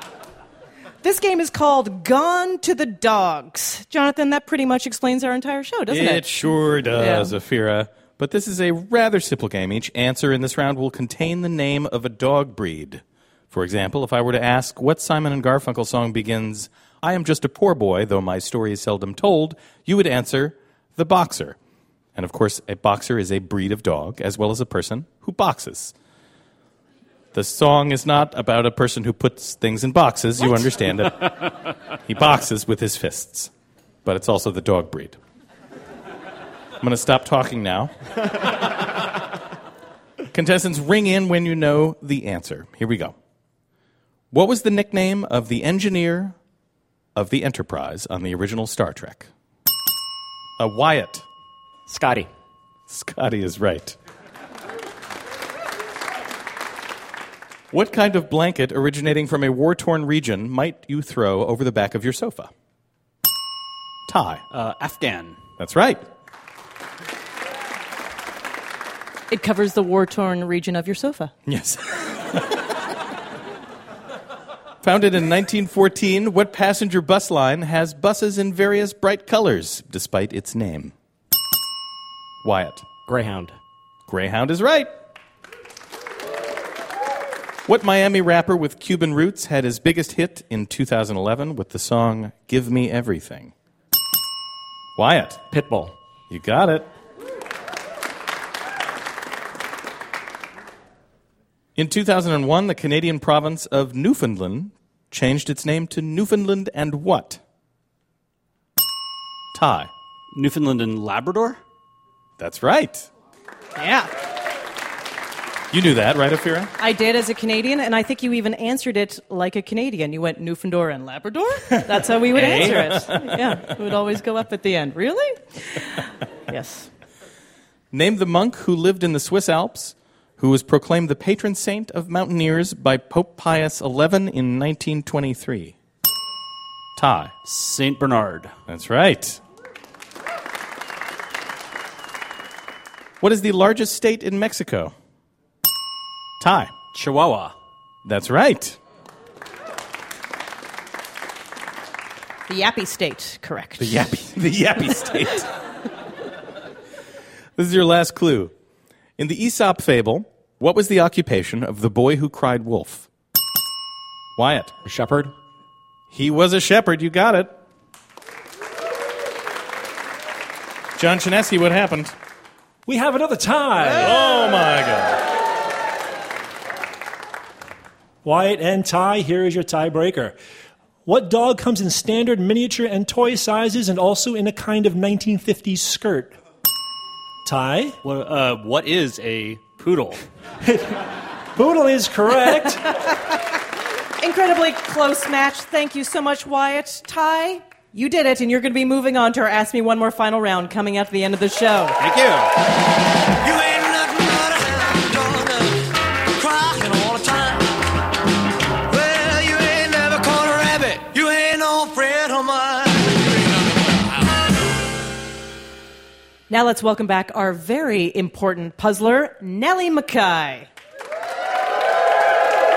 This game is called Gone to the Dogs. Jonathan, that pretty much explains our entire show, doesn't it? It sure does, Yeah. Ophira. But this is a rather simple game. Each answer in this round will contain the name of a dog breed. For example, if I were to ask what Simon and Garfunkel song begins, I am just a poor boy, though my story is seldom told, you would answer, the boxer. And of course, a boxer is a breed of dog, as well as a person who boxes. The song is not about a person who puts things in boxes, you understand it. he boxes with his fists. But it's also the dog breed. I'm going to stop talking now. Contestants, ring in when you know the answer. Here we go. What was the nickname of the engineer of the Enterprise on the original Star Trek? A Wyatt. Scotty. Scotty is right. What kind of blanket originating from a war torn region might you throw over the back of your sofa? Ty. Uh, Afghan. That's right. It covers the war torn region of your sofa. Yes. Founded in 1914, what passenger bus line has buses in various bright colors despite its name? Wyatt. Greyhound. Greyhound is right. What Miami rapper with Cuban roots had his biggest hit in 2011 with the song Give Me Everything? Wyatt. Pitbull. You got it. In 2001, the Canadian province of Newfoundland changed its name to Newfoundland and what? Ty. Newfoundland and Labrador? That's right. Yeah. You knew that, right, Ophira? I did as a Canadian, and I think you even answered it like a Canadian. You went Newfoundland and Labrador? That's how we would Eh? answer it. Yeah, it would always go up at the end. Really? Yes. Name the monk who lived in the Swiss Alps, who was proclaimed the patron saint of mountaineers by Pope Pius XI in 1923. Ty. St. Bernard. That's right. What is the largest state in Mexico? Ty. Chihuahua. That's right. The Yappy State, correct. The Yappy, the Yappy State. this is your last clue. In the Aesop fable, what was the occupation of the boy who cried wolf? Wyatt. A shepherd. He was a shepherd. You got it. John Chaneski, what happened? We have another tie. Oh my God. Wyatt and Ty, here is your tiebreaker. What dog comes in standard, miniature, and toy sizes and also in a kind of 1950s skirt? Ty? What, uh, what is a poodle? Poodle is correct. Incredibly close match. Thank you so much, Wyatt. Ty, you did it, and you're going to be moving on to our Ask Me One More final round coming at the end of the show. Thank you. You Now let's welcome back our very important puzzler, Nellie McKay.